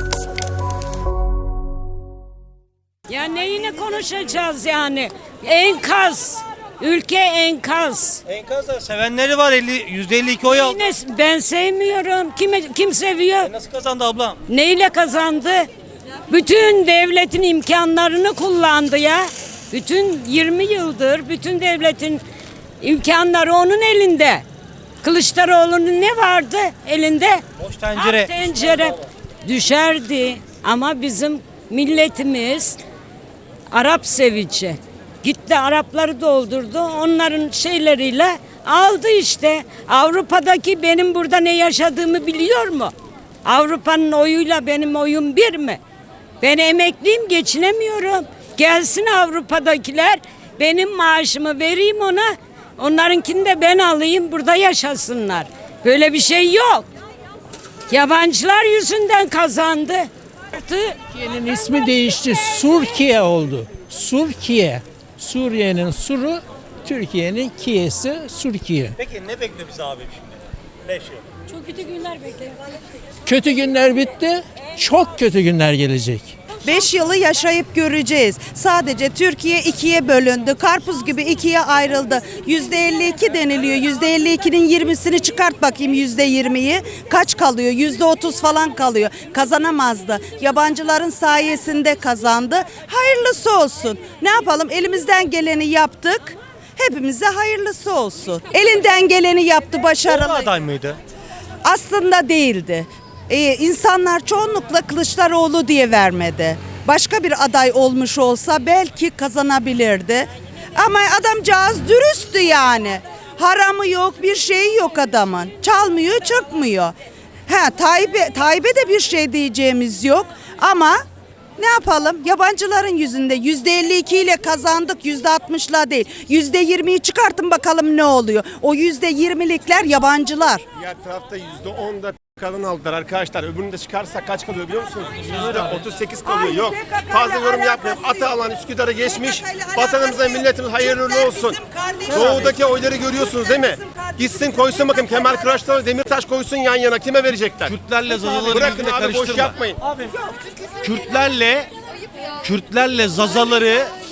Ya neyini konuşacağız yani? Enkaz. Ülke enkaz. Enkazlar sevenleri var 50 %52 oy aldı. Yine ben sevmiyorum. Kim, kim seviyor? Nasıl kazandı ablam? Neyle kazandı? Bütün devletin imkanlarını kullandı ya. Bütün 20 yıldır bütün devletin imkanları onun elinde. Kılıçdaroğlu'nun ne vardı elinde? Boş tencere. Ah, tencere düşerdi ama bizim milletimiz Arap sevici. Gitti Arapları doldurdu. Onların şeyleriyle aldı işte. Avrupa'daki benim burada ne yaşadığımı biliyor mu? Avrupa'nın oyuyla benim oyum bir mi? Ben emekliyim geçinemiyorum. Gelsin Avrupa'dakiler benim maaşımı vereyim ona. Onlarınkini de ben alayım burada yaşasınlar. Böyle bir şey yok. Yabancılar yüzünden kazandı. Türkiye'nin ismi değişti. Surkiye oldu. Surkiye. Suriye'nin suru, Türkiye'nin kiyesi Surkiye. Peki ne bekliyor bizi abi şimdi? 5 yıl. Kötü günler bitti. Çok kötü günler gelecek. 5 yılı yaşayıp göreceğiz. Sadece Türkiye ikiye bölündü. Karpuz gibi ikiye ayrıldı. %52 deniliyor. %52'nin 20'sini çıkart bakayım %20'yi. Kaç kalıyor? %30 falan kalıyor. Kazanamazdı. Yabancıların sayesinde kazandı. Hayırlısı olsun. Ne yapalım? Elimizden geleni yaptık. Hepimize hayırlısı olsun. Elinden geleni yaptı başarılı. aday mıydı? aslında değildi. Ee, insanlar çoğunlukla Kılıçdaroğlu diye vermedi. Başka bir aday olmuş olsa belki kazanabilirdi. Ama adamcağız dürüsttü yani. Haramı yok, bir şeyi yok adamın. Çalmıyor, çırpmıyor. Ha Tayyip'e Tayyip'e de bir şey diyeceğimiz yok ama ne yapalım? Yabancıların yüzünde yüzde 52 ile kazandık yüzde 60'la değil. Yüzde 20'yi çıkartın bakalım ne oluyor. O yüzde 20'likler yabancılar. Diğer tarafta %10 da kadın aldılar arkadaşlar. Öbürünü de çıkarsak kaç kalıyor biliyor musunuz? %38 kalıyor. Yok. Fazla yorum alakası yapmayayım. yok. Atalan Üsküdar'ı geçmiş. Vatanımıza, milletimiz hayırlı olsun. Doğudaki oyları görüyorsunuz değil mi? Gitsin koysun bakayım Kemal Kılıçdaroğlu Demirtaş koysun yan yana. Kime verecekler? Kürtlerle zazaları Bırakın birbirine abi boş karıştırma. yapmayın. Kürtlerle Kürtlerle zazaları